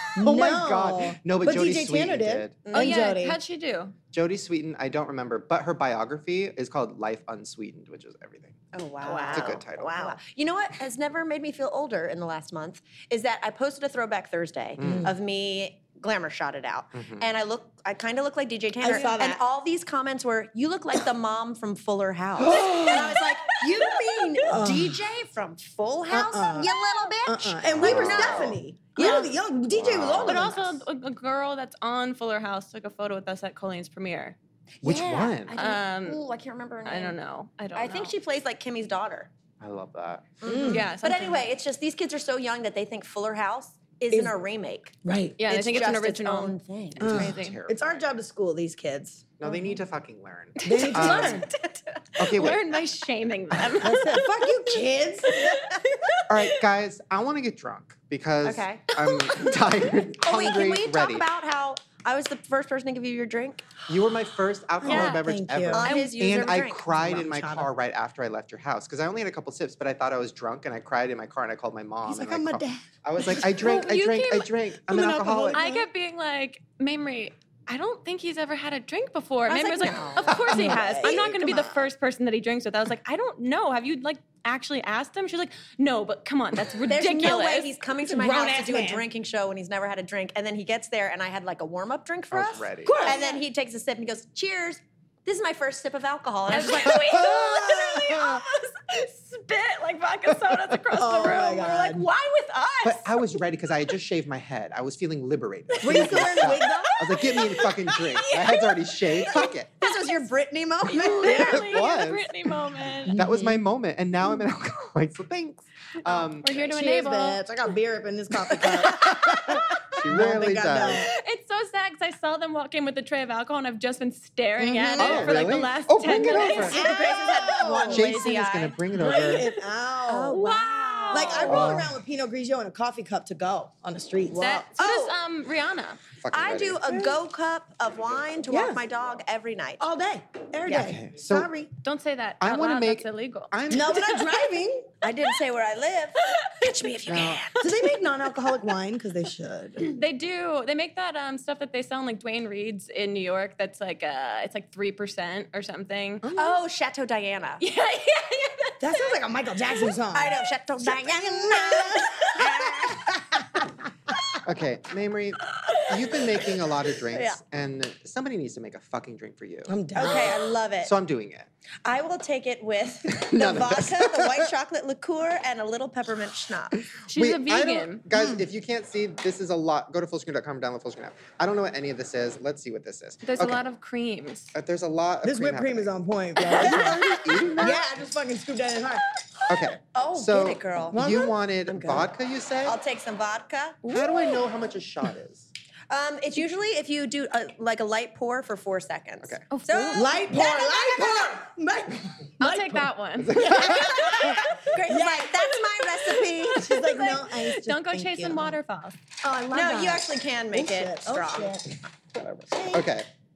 Oh my God. No, but, Jody DJ Sweeten Tanner did. oh And yeah Jody. how'd she do Jody Sweeten, I don't remember, but her biography is called Life Unsweetened, which is everything. Oh wow. It's a good title. Wow. You know what has never made me feel older in the last month is that I posted a throwback Thursday Mm. of me glamour shot it out. Mm-hmm. And I look I kind of look like DJ Tanner. saw And that. all these comments were, you look like the mom from Fuller House. and I was like, you mean DJ from Full House, Uh-uh. you little bitch? Uh-uh. And we were Oh. Stephanie. You were the young DJ was Wow. older But than also, us. a, a girl that's on Fuller House took a photo with us at Colleen's premiere. Which Yeah. one? I I, don't- Um, ooh, I can't remember her name. I don't know. I don't. I think know. she plays like Kimmy's daughter. love that. Mm. Hmm. Yeah. But something- anyway, it's just these kids are so young that they think Fuller House isn't Is- a remake. Right. Yeah, I think it's an just its original. own thing. It's Ugh. crazy. Terrible. It's our job to school these kids. No, they need to fucking learn. They need to Um, learn. Okay, wait. Learn by shaming them. I said, fuck you kids. All right, guys, I want to get drunk because Okay. I'm tired, Oh wait, hungry, can we talk ready. about how I was the first person to give you your drink? you were my first alcohol Yeah. beverage Thank you. ever. On his user Um, and I drink. cried in my Chana. car right after I left your house because I only had a couple sips, but I thought I was drunk and I cried in my car and I called my mom. He's and like, I'm I a called- dad. I was like, I drank, Well, I you drank, I came- drank. I'm, an alcoholic. I kept being like, Mamrie, I don't think he's ever had a drink before. I was Maybe I was like, like, "No, of course he no has. way, I'm not going to be come the first person that he drinks with. I was like, I don't know. Have you like actually asked him? She's like, no, but come on, that's There's ridiculous. no way he's coming a to my house grown-ass to do man. a drinking show when he's never had a drink. And then he gets there, and I had like a warm up drink for I was us. ready. Of course. And then he takes a sip and goes, "Cheers! This is my first sip of alcohol." And I was just like, we literally almost spit like vodka sodas across Oh the my room. We We're like, God. why with us? But I was ready because I had just shaved my head. I was feeling liberated. Were you still wearing a wig I though? was like, get me a fucking drink. My head's already shaved. Fuck it. "This was your Britney moment." literally it was. the Britney moment. That was Mm-hmm. my moment. And now I'm an alcoholic. So thanks. Um, We're here to Cheers, enable. bitch. I got beer up in this coffee cup. she I don't really think I does. know. It's so sad because I saw them walk in with a tray of alcohol and I've just been staring at Mhm. it Oh, for like the really? last Oh, 10 bring it over. minutes. Ow. Grace has had one Jason Jason lazy is eye. going to bring it Bring over. it out. Oh, wow. Like I roll Wow. around with Pinot Grigio in a coffee cup to go on the street. That- So Oh. does um, Rihanna. Fucking I ready. do a go cup of wine to Yeah. walk my dog every night. Oh, all day, every day. Yeah. Okay, so- Sorry. Don't say that. I out wanna loud, make- that's illegal. I'm No, we're not driving. I didn't say where I live. Catch me if you No. can. Do they make non-alcoholic wine? Because they should. They do. They make that um, stuff that they sell in like Dwayne Reed's in New York. That's like uh, it's like three percent or something. Oh, Chateau Diana. Yeah, yeah, yeah. that's That sounds like a Michael Jackson song. I know Chateau Diana. Okay, Mamrie, you've been making a lot of drinks, Yeah. and somebody needs to make a fucking drink for you. I'm done. okay, I love it. so I'm doing it. I will take it with the None of vodka, this. the white chocolate liqueur, and a little peppermint schnapps. She's Wait, a I don't- vegan. Guys, Hmm. if you can't see, this is a lot. Go to fullscreen.com, download fullscreen app. I don't know what any of this is. Let's see what this is. There's Okay, a lot of creams. uh, there's a lot of This whipped cream is happening. on point, bro. yeah, Eating that? I just fucking scooped that in hard. Okay. Oh, so get it, girl. You Vodka? wanted vodka, you said? I'll take some vodka. How do I know how much a shot is? Um, it's usually if you do a, like a light pour for four seconds. Okay. Oh, So four. Light pour, No, no, no, light no, pour. Light- I'll take that one. no. Grace is like, that's my recipe. She's like, no, I just Don't go thank chasing you. waterfalls. Oh, I love no, that. you actually can Oh, make it shit. strong. Oh, shit. Okay.